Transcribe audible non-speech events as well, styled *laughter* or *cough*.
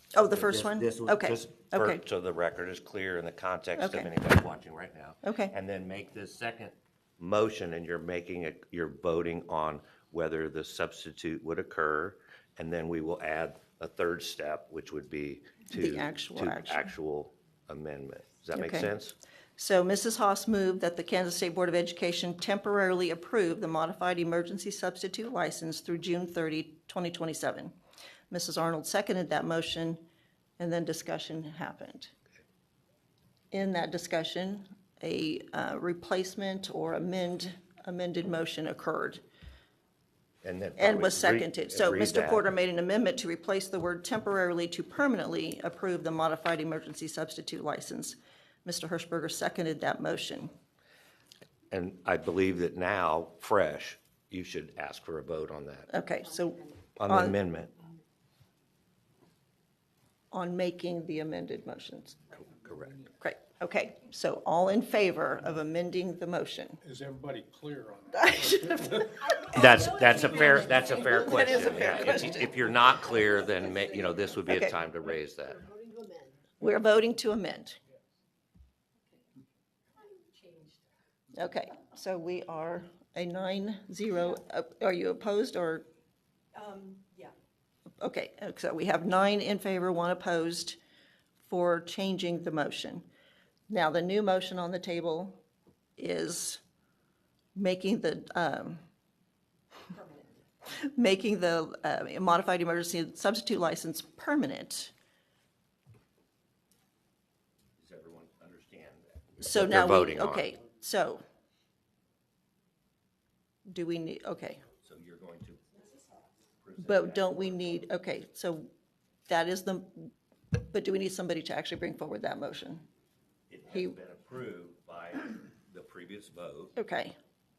Oh, the first one? this was Okay, just for- okay, So the record is clear in the context of Okay. anybody watching right now. Okay. And then make this second motion, and you're making, a- you're voting on whether the substitute would occur, and then we will add a third step, which would be to. The actual to action. actual amendment. Does that make Okay. sense? so Mrs. Haas moved that the Kansas State Board of Education temporarily approve the modified emergency substitute license through June 30, 2027. Mrs. Arnold seconded that motion, and then discussion happened. In that discussion, a uh, replacement or amend, amended motion occurred And then. and was probably re- seconded. So read Mr. that. Porter made an amendment to replace the word temporarily to permanently approve the modified emergency substitute license. Mr. Hirschberger seconded that motion. And I believe that now, fresh, you should ask for a vote on that, Okay, so on the amendment. on making the amended motions. Correct. Great, okay. So all in favor of amending the motion? *laughs* Is everybody clear on that? That's, that's a fair, that's a fair question. a fair yeah. If- If you're not clear, then, ma- you know, this would be Okay. a time to raise that. We're voting to amend. Okay, so we are a nine zero, uh, are you opposed or? yeah. Okay, uh, so we have nine in favor, one opposed for changing the motion. Now, the new motion on the table is making the, um, making the uh, modified emergency substitute license permanent. Does everyone understand that? So That they're now we, voting on. okay, so. Do we need, okay, So you're going to, but don't we need, okay, so that is the, but do we need somebody to actually bring forward that motion? it He- has been approved by the previous vote. Okay,